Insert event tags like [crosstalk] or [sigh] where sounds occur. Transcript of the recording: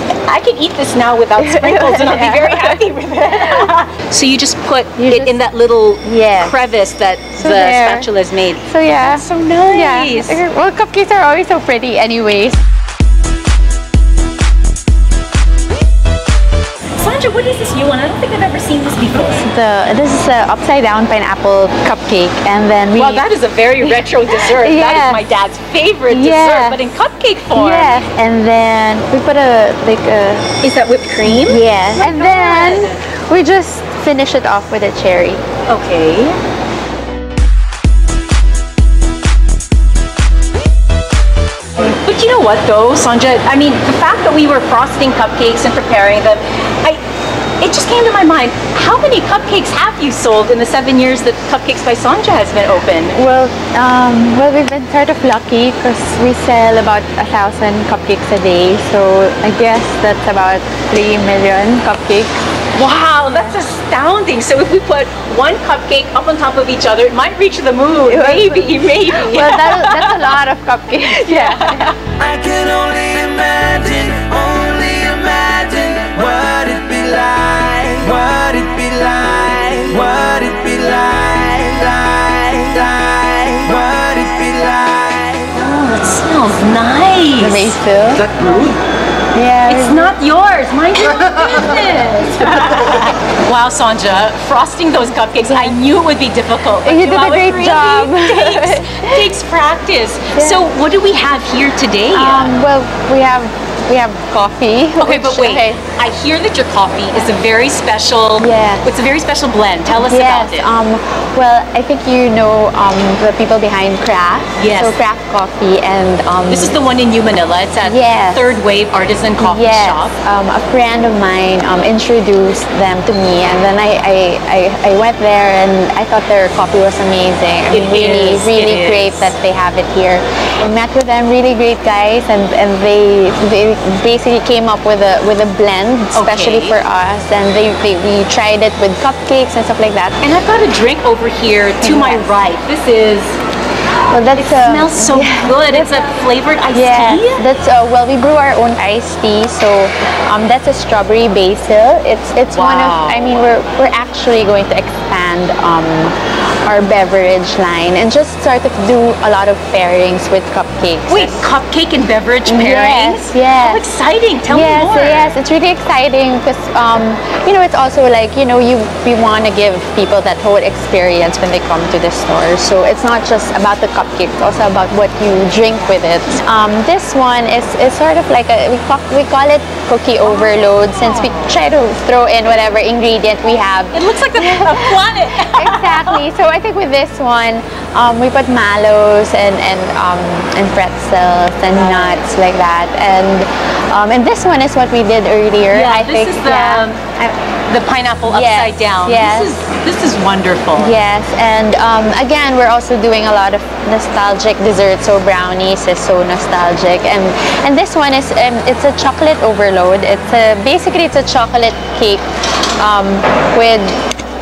I can eat this now without sprinkles and I'll be very [laughs] happy with it. [laughs] so you just put You it in that little Yes. crevice that So the spatula is made. So yeah, so nice. Yeah. Well, cupcakes are always so pretty, anyways. Sandra, what is this new one? I don't think I've ever seen this before. The this is an upside down pineapple cupcake, and then we Well, that is a very retro dessert. That Yeah. is my dad's favorite Yeah. dessert, but in cupcake form. yeah, and then we put a like a Is that whipped cream? yeah, oh and then we just finish it off with a cherry. Okay. What though, Sonja? I mean, the fact that we were frosting cupcakes and preparing them, I it just came to my mind, how many cupcakes have you sold in the seven years that Cupcakes by Sonja has been open? Well, um, well, we've been sort of lucky because we sell about a thousand cupcakes a day. So I guess that's about three million cupcakes. Wow, that's astounding. So if we put one cupcake up on top of each other, it might reach the moon. Maybe, maybe. Well, that, that's a lot of cupcakes. [laughs] Yeah. I can only imagine, only imagine what it'd be like, what it'd be like, what it'd be like, like, like, what it'd be like. Oh, it smells nice. Amazing. that rude? Yeah. It's not yours. Mind your business. [laughs] wow, Sonja, frosting those cupcakes, I knew it would be difficult. but You did a great really job. [laughs] Takes, [laughs] takes practice. So, what do we have here today? Um, well, we have we have coffee. okay, but wait. okay. I hear that your coffee is a very special. Yeah. It's a very special blend. Tell us Yes. about it. Um, well, I think you know um, the people behind Craft. Yes. So Craft Coffee and um, this is the one in New Manila. It's at Yes. Third Wave Artisan Coffee yes, Shop. um, a friend of mine um, introduced them to me, and then I, I, I, I went there and I thought their coffee was amazing. I mean, really, is, really it great is. that they have it here. I met with them, really great guys, and, and they they basically came up with a with a blend, especially Okay. for us, and they, they we tried it with cupcakes and stuff like that. And I've got a drink over here to my right. This is. Well, that's It um, smells so yeah. good. It's a flavored iced Yeah, tea. that's uh, well. We brew our own iced tea, so um, that's a strawberry basil. It's it's one of. I mean, we're we're actually going to expand um, our beverage line and just sort of do a lot of pairings with cupcakes. Wait, cupcake and beverage pairings? Yes, yes. How exciting! Tell yes, me more. yes, it's really exciting because um, you know it's also like you know you we want to give people that whole experience when they come to the store. So it's not just about the cupcake, it's also about what you drink with it. Um, this one is, is sort of like a we call, we call it cookie overload since we try to throw in whatever ingredient we have. It looks like a, a [laughs] planet. exactly. So I think with this one, um, we put mallows and and um, and pretzels and nuts like that. And um, and this one is what we did earlier. yeah, I this think. is the yeah. the pineapple Yes, upside down. yes. This is this is wonderful. Yes, and um, again, we're also doing a lot of nostalgic desserts. So brownies is so nostalgic, and and this one is um, it's a chocolate overload. It's a basically it's a chocolate cake um, with